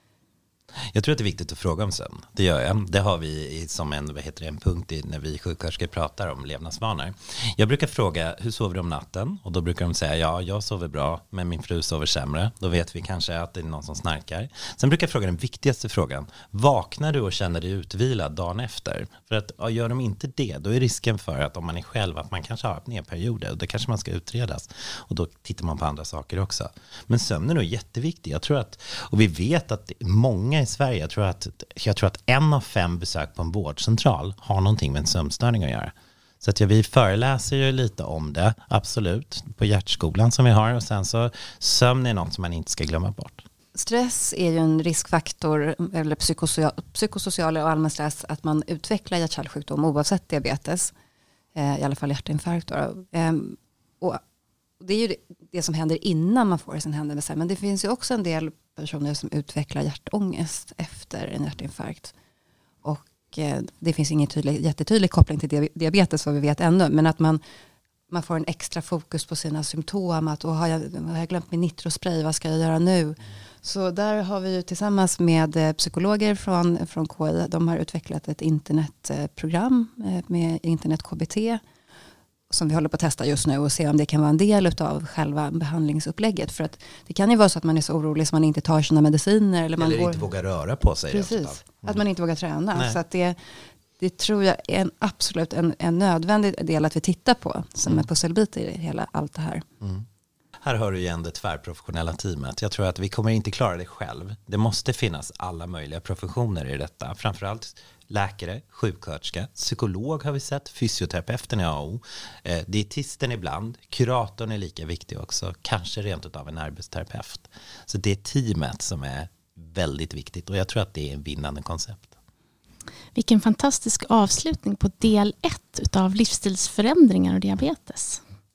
Jag tror att det är viktigt att fråga om sömn. Det gör jag. Det har vi som en, vad heter det, en punkt i, när vi sjuksköterskor pratar om levnadsvanor. Jag brukar fråga, hur sover du om natten? Och då brukar de säga, ja, jag sover bra, men min fru sover sämre. Då vet vi kanske att det är någon som snarkar. Sen brukar jag fråga den viktigaste frågan, vaknar du och känner dig utvilad dagen efter? För att ja, gör de inte det, då är risken för att om man är själv, att man kanske har apnéperioder, och det kanske man ska utredas. Och då tittar man på andra saker också. Men sömnen är jätteviktig. Jag tror att, och vi vet att många i Sverige, jag tror, att, jag tror att en av fem besök på en vårdcentral har någonting med en sömnstörning att göra. Så att ja, vi föreläser ju lite om det, absolut, på hjärtskolan som vi har. Och sen så sömn är något som man inte ska glömma bort. Stress är ju en riskfaktor, eller psykosocial, psykosocial och allmän stress, att man utvecklar hjärt-kärlsjukdom oavsett diabetes. Eh, I alla fall hjärtinfarkt. Då. Eh, och det är ju det, det som händer innan man får sin händelse. Men det finns ju också en del personer som utvecklar hjärtångest efter en hjärtinfarkt. Och eh, det finns ingen tydlig, jättetydlig koppling till diabetes vad vi vet ännu. Men att man, man får en extra fokus på sina symptom. Att har, jag, har jag glömt min nitrospray, vad ska jag göra nu? Så där har vi ju tillsammans med eh, psykologer från, från KI, de har utvecklat ett internetprogram eh, med internet KBT som vi håller på att testa just nu och se om det kan vara en del av själva behandlingsupplägget. För att det kan ju vara så att man är så orolig så man inte tar sina mediciner. Eller, man Eller går, inte vågar röra på sig. Precis, utav. att man inte vågar träna. Nej. Så att det, det tror jag är en absolut en, en nödvändig del att vi tittar på som en pusselbit i hela allt det här. Här har du igen det tvärprofessionella teamet. Jag tror att vi kommer inte klara det själv. Det måste finnas alla möjliga professioner i detta. Framförallt läkare, sjuksköterska, psykolog har vi sett, fysioterapeuten är A och O, eh, dietisten ibland, kuratorn är lika viktig också, kanske rent utav en arbetsterapeut. Så det är teamet som är väldigt viktigt och jag tror att det är en vinnande koncept. Vilken fantastisk avslutning på del ett av livsstilsförändringar och diabetes.